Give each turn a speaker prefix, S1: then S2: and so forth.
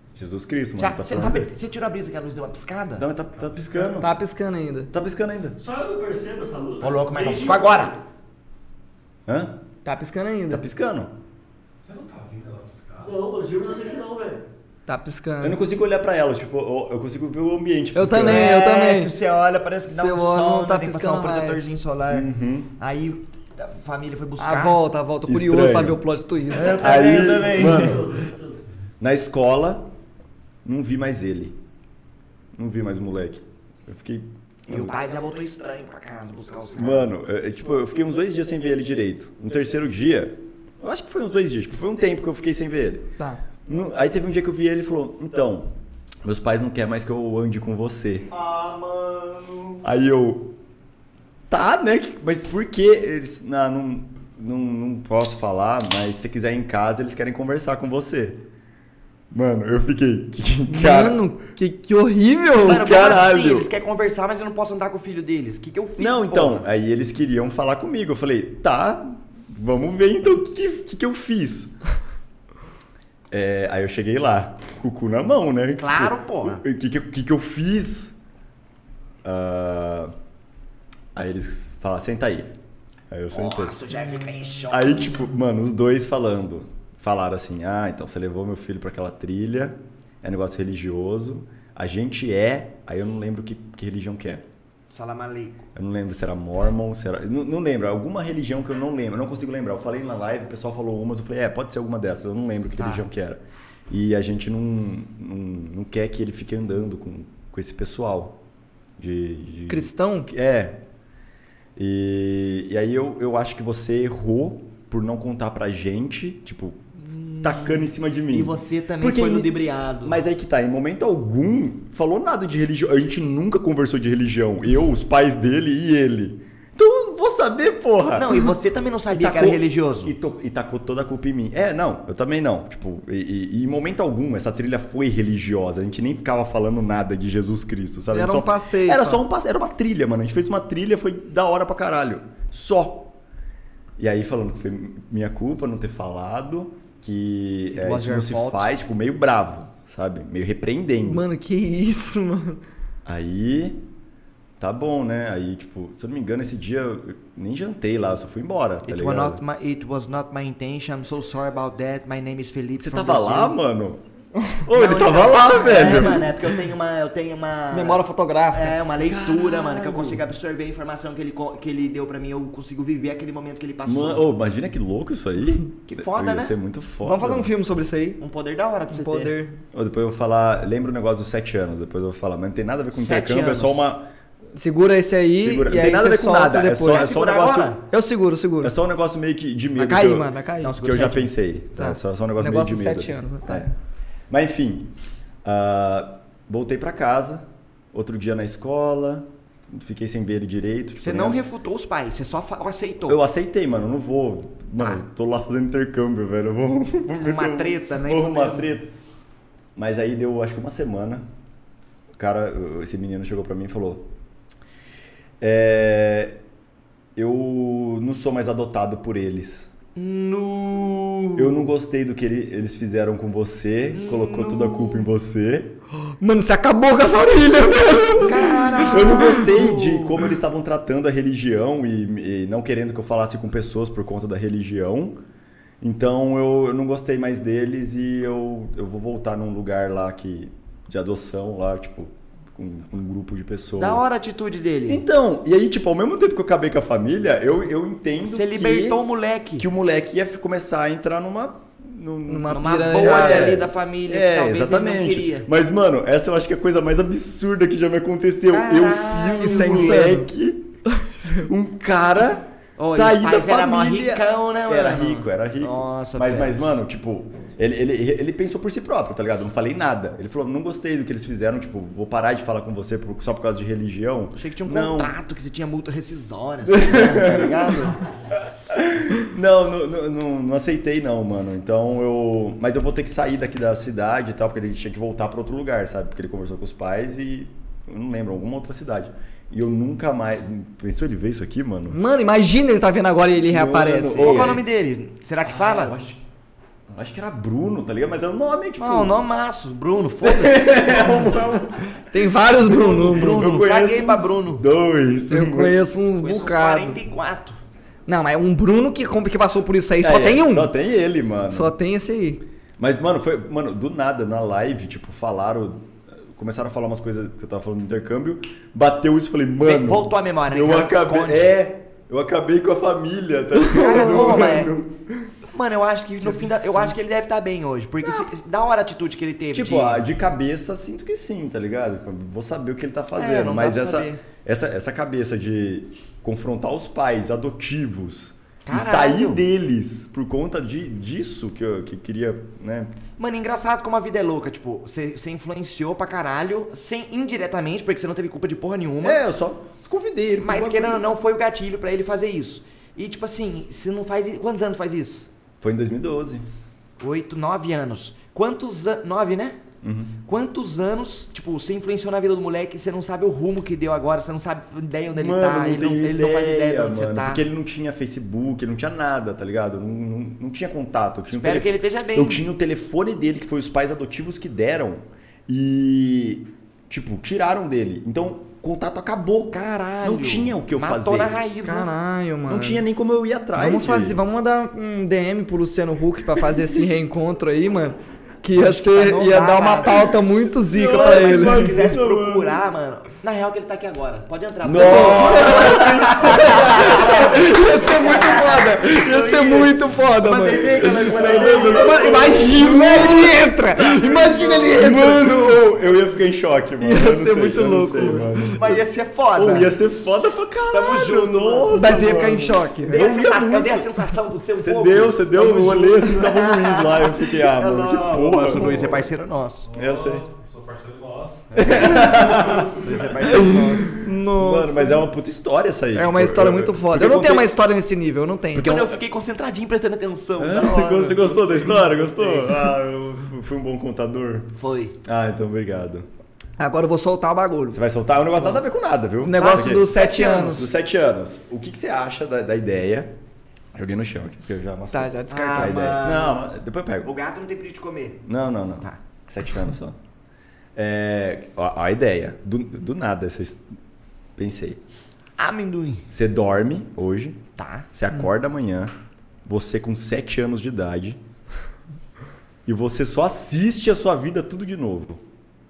S1: Jesus Cristo,
S2: Já,
S1: mano.
S2: você,
S1: falando-
S2: tá- você tirou a brisa que a luz deu uma piscada?
S1: Não, mas tá, tá piscando. Tá.
S3: Tá piscando ainda.
S1: piscando ainda.
S4: Só eu não percebo essa luz.
S1: um-
S2: Ô, louco, mas não
S4: Desde-
S2: piscou agora.
S1: Hã?
S3: Tá piscando
S1: Tá
S3: ainda.
S1: piscando.
S5: Você não tá vindo lá piscar?
S4: Não, eu juro pra você que não, velho.
S3: Tá
S2: Ah.
S1: Eu não
S3: piscando.
S1: consigo olhar pra ela, tipo, eu, eu consigo ver o ambiente.
S3: Eu
S1: piscando.
S3: também. eu
S2: É, Se você olha, parece que dá
S3: Você
S2: um
S3: olha, não
S2: sono,
S3: tá
S2: tem que passar um
S3: piscando mais.
S2: protetorzinho solar.
S1: Uhum.
S2: Aí a família foi buscar.
S3: A Ah, volta, a volta. Tô Curioso
S1: Estranho. É,
S3: pra ver o plot twist.
S2: Eu também,
S1: Aí,
S2: eu também.
S1: mano,
S4: Deus, Deus, Deus.
S1: Na escola, não vi mais ele. Não vi mais o moleque. Eu fiquei.
S2: E o pai já voltou estranho pra casa buscar os caras.
S1: Mano, é, é, tipo, eu fiquei uns dois dias sem ver ele direito. No terceiro dia, eu acho que foi uns dois dias, tipo, foi um tempo que eu fiquei sem ver ele.
S3: Tá.
S1: No- Aí teve um dia que eu vi ele e falou: Então, meus pais não querem mais que eu ande com você.
S2: Ah, mano.
S1: Aí eu. Tá, né? Que- Mas por que eles. Não, não, não, não posso falar, mas se você quiser ir em casa, eles querem conversar com você. Mano, eu fiquei. Cara,
S3: Mano, que, que horrível!
S2: Mano,
S1: caralho.
S2: Como assim? Eles querem conversar, mas eu não posso andar com o filho deles. O que, que eu fiz?
S1: Não,
S2: pô?
S1: então, aí eles queriam falar comigo. Eu falei, tá, vamos ver então o que, que- que, que eu fiz. É, aí eu cheguei lá, com o cu na mão, né?
S2: Claro,
S1: Tipo,
S2: porra.
S1: O que, que, que, que eu fiz? Ah, aí eles falaram, senta aí. Aí eu sentei.
S2: Nossa, o é um Jeff fica em choque.
S1: Aí, tipo, mano, os dois falando. Falaram assim: ah, então você levou meu filho pra aquela trilha, é negócio religioso, a gente é. Aí eu não lembro que, que religião que é.
S2: Salam aleikum.
S1: Eu não lembro se era Mormon, se era. Não, não lembro, alguma religião que eu não lembro, eu não consigo lembrar. Eu falei na live, o pessoal falou umas, eu falei, é, pode ser alguma dessas, eu não lembro que
S2: Tá.
S1: religião que era. E a gente não, não, não quer que ele fique andando com, com esse pessoal de. de-
S3: Cristão?
S1: É. E, e aí eu, eu acho que você errou por não contar pra gente, tipo, tacando em cima de mim.
S2: E você também
S1: Porque
S2: foi
S1: ele-
S2: ludibriado.
S1: Mas aí que tá, em momento algum, falou nada de religião. A gente nunca conversou de religião. Eu, os pais dele e ele. Então eu não vou saber, porra.
S2: Não, e você também não sabia que era
S1: tacou-
S2: religioso.
S1: E, to- e tacou toda a culpa em mim. É, não, eu também não. Tipo, e, e- e em momento algum, essa trilha foi religiosa. A gente nem ficava falando nada de Jesus Cristo, sabe? A gente
S3: Era um
S1: só-
S3: passeio
S1: Era
S3: só.
S1: só um passeio, era uma trilha, mano. A gente fez uma trilha, foi da hora pra caralho. Só. E aí falando que foi minha culpa não ter falado, que é,
S2: was
S1: isso
S2: your
S1: não se
S2: fault.
S1: faz, tipo, meio bravo, sabe? Meio repreendendo.
S3: Mano, que isso, mano.
S1: Aí, tá bom, né? Aí, tipo, se eu não me engano, esse dia eu nem jantei lá, eu só fui embora, tá
S2: It, was
S1: ligado?
S2: not my, it was not my intention. I'm so sorry about that. My name is Felipe.
S1: Você
S2: from
S1: tava
S2: Brazil.
S1: lá, mano? Ô, ele
S2: Não,
S1: tava
S2: então-
S1: lá,
S2: é,
S1: velho.
S2: mano, é porque eu tenho uma. Eu tenho uma.
S3: Memória fotográfica.
S2: É, uma leitura, mano, que eu consigo absorver a informação que ele, co- que ele deu pra mim, eu consigo viver aquele momento que ele passou.
S1: Mano, ô, imagina que louco isso aí.
S2: Que foda,
S1: Ia
S2: né?
S1: ser muito foda.
S3: Vamos fazer um filme sobre isso aí.
S2: Um poder da hora pra você
S3: Um
S2: ter.
S3: poder.
S1: Ô, Depois eu vou falar. Lembra o negócio dos sete anos, depois eu vou falar. Mas não tem nada a ver com
S2: Sete
S1: intercâmbio, é só
S2: anos.
S1: uma.
S3: Segura esse aí.
S1: Segura.
S3: E
S1: Não
S3: aí
S1: tem nada a
S3: você
S1: ver com
S3: solta
S1: nada. É
S3: Depois.
S1: só, é só um
S2: Segura
S1: negócio.
S2: agora.
S3: Eu seguro, seguro.
S1: É só um negócio meio que de medo.
S3: Vai cair,
S1: que eu,
S3: mano, vai cair.
S2: Não,
S1: que eu já
S2: sete.
S1: pensei. Tá?
S3: Tá.
S1: Só, só um negócio meio
S3: Negócio
S1: de
S3: dos
S1: medo.
S3: sete
S1: assim.
S3: anos, tá.
S1: É. Mas enfim. ah, voltei pra casa. Outro dia na escola. Fiquei sem ver ele direito. tipo,
S2: Você
S1: né?
S2: não refutou os pais, você só fa- aceitou.
S1: Eu aceitei, mano. eu Não vou. Mano, eu tô lá fazendo intercâmbio, velho. Eu vou. vou meter
S2: Uma
S1: um-
S2: treta, né?
S1: Vou arrumar treta. Mas aí deu, acho que uma semana. O cara, esse menino chegou pra mim e falou: É. Eu não sou mais adotado por eles.
S2: No.
S1: Eu não gostei do que ele- eles fizeram com você.
S2: Hum.
S1: Colocou toda a culpa em você.
S3: Mano, você acabou com a família, velho.
S2: Caralho!
S1: Eu não gostei de
S2: Ah.
S1: como eles estavam tratando a religião e, e não querendo que eu falasse com pessoas por conta da religião. Então eu, eu não gostei mais deles e eu, eu vou voltar num lugar lá que de adoção lá, tipo, com, com um grupo de pessoas.
S2: Da hora a atitude dele.
S1: Então, e aí, tipo, ao mesmo tempo que eu acabei com a família, eu, eu entendo
S2: Você
S1: que-
S2: libertou o moleque.
S1: que, o moleque ia f- começar a entrar numa. num-
S3: Numa
S2: Numa
S3: piranha.
S2: bolha
S1: É.
S2: ali da família. que
S1: É,
S2: talvez Ele não
S1: exatamente.
S2: queria.
S1: Mas, mano, essa eu acho que é a coisa mais absurda que já me aconteceu.
S2: Caralho,
S1: eu fiz
S3: isso é
S1: um moleque, um cara,
S2: Ô, e os
S1: sair da
S2: pais era mó
S1: família.
S2: ricão, né, mano?
S1: Era rico, é. era rico.
S2: Nossa,
S1: mas,
S2: velho.
S1: mas, mano, tipo, ele, ele, ele pensou por si próprio, tá ligado? Eu não falei nada. Ele falou, não gostei do que eles fizeram, tipo, vou parar de falar com você por- só por causa de religião.
S2: Achei que tinha um
S1: não,
S2: contrato, que você tinha multa rescisória, assim, né, tá ligado?
S1: Não, não, não, não- não aceitei não, mano. Então eu. Mas eu vou ter que sair daqui da cidade e tal, porque ele tinha que voltar pra outro lugar, sabe? Porque ele conversou com os pais e. Eu não lembro, alguma outra cidade. E eu nunca mais. Pensou ele ver isso aqui, mano?
S3: Mano, imagina ele tá vendo agora e ele
S2: Qual
S3: reaparece.
S1: Mano,
S2: que é
S1: Ei.
S2: o nome dele? Será que
S1: Ah, eu
S2: fala?
S1: acho... eu acho que era Bruno, tá ligado? Mas era o nome, tipo.
S2: Não, não Massos, Bruno, foda-se.
S3: Tem vários Bruno. Bruno.
S1: eu conheço
S2: caguei pra
S1: uns
S2: Bruno.
S1: Dois.
S3: Eu conheço um
S2: Foi esses
S3: bocado.
S2: 44.
S3: Não, mas um Bruno que, compra- que passou por isso aí só
S1: É,
S3: tem um.
S1: Só tem ele, mano.
S3: Só tem esse aí.
S1: Mas, mano, foi. Mano, do nada, na live, tipo, falaram. Começaram a falar umas coisas que eu tava falando no intercâmbio. Bateu isso e falei, mano.
S2: voltou a memória, né,
S1: Eu
S2: cara?
S1: acabei.
S2: Esconde.
S1: É, eu acabei com a família, tá
S2: Cara, pô, mas-
S1: ligado?
S2: Mano, eu acho que no fim da, eu acho que ele deve estar bem hoje, porque se- da hora a atitude que ele teve.
S1: tipo,
S2: de-
S1: ah, de cabeça sinto que sim, tá ligado? Vou saber o que ele tá
S2: É,
S1: fazendo.
S2: não dá
S1: mas
S2: pra
S1: essa,
S2: saber.
S1: essa essa cabeça de confrontar os pais adotivos. E
S2: Caralho.
S1: sair deles por conta de, disso que eu que queria, né?
S2: Mano, engraçado como a vida é louca, tipo, você você influenciou pra caralho, sem indiretamente, porque você não teve culpa de porra nenhuma.
S1: É, eu só convidei ele. pra um
S2: Mas
S1: bagulho.
S2: querendo ou não, foi o gatilho pra ele fazer isso. E tipo assim, você não faz. i- Quantos anos faz isso?
S1: Foi em 2012.
S2: Oito, nove anos. Quantos anos. Nove, né?
S1: Uhum.
S2: Quantos anos, tipo, você influenciou na vida do moleque, você não sabe o rumo que deu agora, você não sabe ideia onde ele
S1: Mano,
S2: tá,
S1: não
S2: ele, não,
S1: tenho
S2: ele não faz ideia de onde você
S1: mano,
S2: tá.
S1: Porque ele não tinha Facebook, ele não tinha nada, tá ligado? Não, não, não tinha contato. Eu tinha um
S2: Espero
S1: o
S2: que ele
S1: telefone-
S2: esteja bem.
S1: Eu tinha o telefone dele, que foi os pais adotivos que deram. E, tipo, tiraram dele. Então, contato acabou.
S2: Caralho.
S1: Não tinha o que eu
S2: matou
S1: fazer.
S2: na raiz, né?
S3: Caralho, mano.
S1: Não tinha nem como eu ir atrás.
S3: Vamos fazer,
S1: velho.
S3: vamos mandar um DM pro Luciano Huck pra fazer esse reencontro aí, mano. Que ia ser,
S1: tá
S2: não
S3: ia
S2: dá,
S3: dar uma
S2: cara.
S3: pauta muito zica
S1: né? Não,
S3: pra
S1: mas
S3: ele.
S2: Se
S1: vai-
S2: ele quisesse
S1: Mano.
S2: procurar, mano. Na real que ele tá aqui agora. Pode entrar.
S1: Nossa,
S3: Ia ser muito foda. Ia ser muito foda, mano. Mano, Imagina ele entra! Imagina ele entra!
S1: mano, eu- eu ia ficar em choque, mano.
S3: Ia
S1: Eu não
S3: ser
S1: sei,
S3: muito
S1: eu não
S3: louco,
S1: sei,
S3: mano.
S1: mano.
S2: Mas ia ser foda.
S1: Ou ia ser foda pra caralho. Tamo junto, nossa.
S3: Mas ia ficar em
S1: mano.
S3: choque. né?
S2: Dei a sensação-
S1: muito.
S2: eu dei a sensação do seu
S1: Você
S2: corpo.
S1: deu, você deu,
S2: Tamo
S1: eu
S2: junto.
S1: olhei assim, tava o Luiz lá, eu fiquei, ah, mano, que
S2: Não,
S1: porra.
S2: mas o
S1: mano.
S2: Luiz é parceiro nosso.
S1: Eu sei.
S5: Sou parceiro nosso.
S2: Luiz é parceiro nosso.
S3: Nossa.
S1: Mano, mas é uma puta história essa aí.
S3: É uma
S1: tipo,
S3: história
S1: eu-
S3: muito
S1: eu-
S3: foda.
S1: porque
S3: Eu não tenho uma
S1: contei-
S3: história nesse nível, eu não tenho.
S2: Mano, eu fiquei concentradinho prestando atenção.
S1: Hã?
S2: da
S1: É, Você
S2: hora.
S1: go- Você gostou da história? Gostou? Ah, eu fu- fui um bom contador.
S2: Foi.
S1: Ah, então obrigado.
S3: Agora eu vou soltar o bagulho.
S1: Você vai soltar? É um negócio nada a ver com nada, viu?
S3: O negócio
S1: Aqui.
S3: dos sete anos.
S1: Dos sete anos. O que, que você acha da, da ideia? Joguei no chão aqui, porque eu já amassei.
S3: Tá, já
S2: Ah,
S1: a
S3: descartei.
S1: ideia.
S2: mano.
S1: Não, mas depois eu pego.
S2: O gato não tem perigo de comer.
S1: Não, não, não.
S2: Tá.
S1: Sete anos só. É, ó, a ideia. Do, do nada, vocês... Pensei.
S2: Amendoim.
S1: Você dorme hoje,
S2: Tá.
S1: você acorda amanhã, você com sete anos de idade, e você só assiste a sua vida tudo de novo.